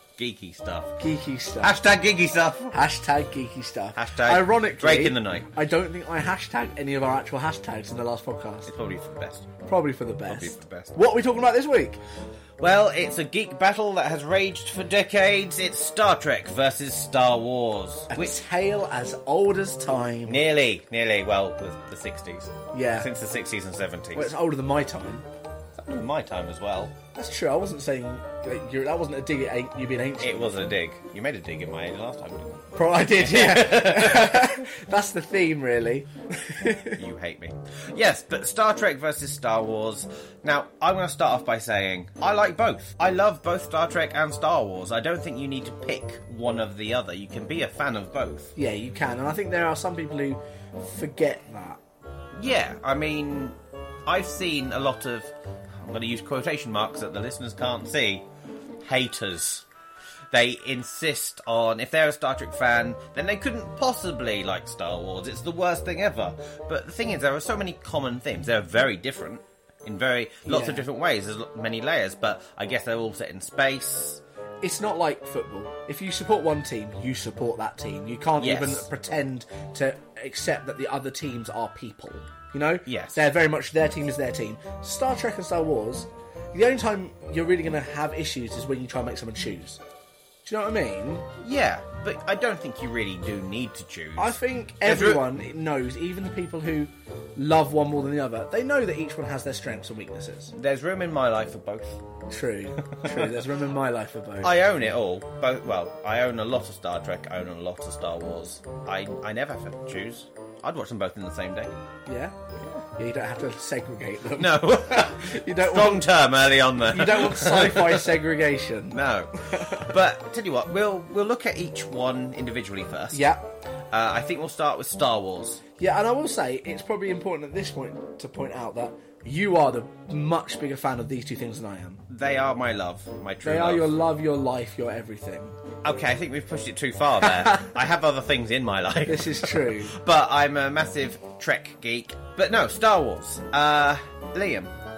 Geeky stuff. Geeky stuff. Hashtag geeky stuff. Hashtag geeky stuff. Hashtag Ironically, Drake in the night. I don't think I hashtagged any of our actual hashtags in the last podcast. It's probably for the best. Probably for the best. for the best. What are we talking about this week? Well, it's a geek battle that has raged for decades. It's Star Trek versus Star Wars. A Which tale as old as time. nearly, nearly, well, the, the 60s. Yeah. Since the 60s and 70s. Well, it's older than my time. my time as well. That's true. I wasn't saying that you're, that wasn't a dig at an- you being ancient. It wasn't a dig. You made a dig in my age last time. didn't Pro- I did, yeah. That's the theme, really. You You hate me. Yes, but Star Trek versus Star Wars. Now, I'm going to start off by saying I like both. I love both Star Trek and Star Wars. I don't think you need to pick one of the other. You can be a fan of both. Yeah, you can, and I think there are some people who forget that. Yeah, I mean, I've seen a lot of. I'm going to use quotation marks that the listeners can't see. Haters. They insist on if they're a Star Trek fan, then they couldn't possibly like Star Wars. It's the worst thing ever. But the thing is, there are so many common themes. They're very different in very lots Yeah. of different ways. There's lo- many layers, but I guess they're all set in space. It's not like football. If you support one team, you support that team. You can't Yes. even pretend to accept that the other teams are people. You know? Yes. They're very much their team is their team. Star Trek and Star Wars, the only time you're really going to have issues is when you try and make someone choose. Do you know what I mean? Yeah, but I don't think you really do need to choose. I think If you're- everyone knows, even the people who love one more than the other, they know that each one has their strengths and weaknesses. There's room in my life for both. True, true. There's room in my life for both. I own it all. Both well, I own a lot of Star Trek. I own a lot of Star Wars. I I never have to choose. I'd watch them both in the same day. yeah? yeah, you don't have to segregate them. No, you don't want wrong term early on there. you don't want sci-fi segregation. no, but tell you what, we'll we'll look at each one individually first. Yeah, Uh, I think we'll start with Star Wars. yeah. And I will say it's probably important at this point to point out that you are the much bigger fan of these two things than I am. They are my love, my true They love. are your love, your life, your everything. Okay, I think we've pushed it too far there. I have other things in my life. This is true. But I'm a massive Trek geek. But no, Star Wars. Uh, Liam,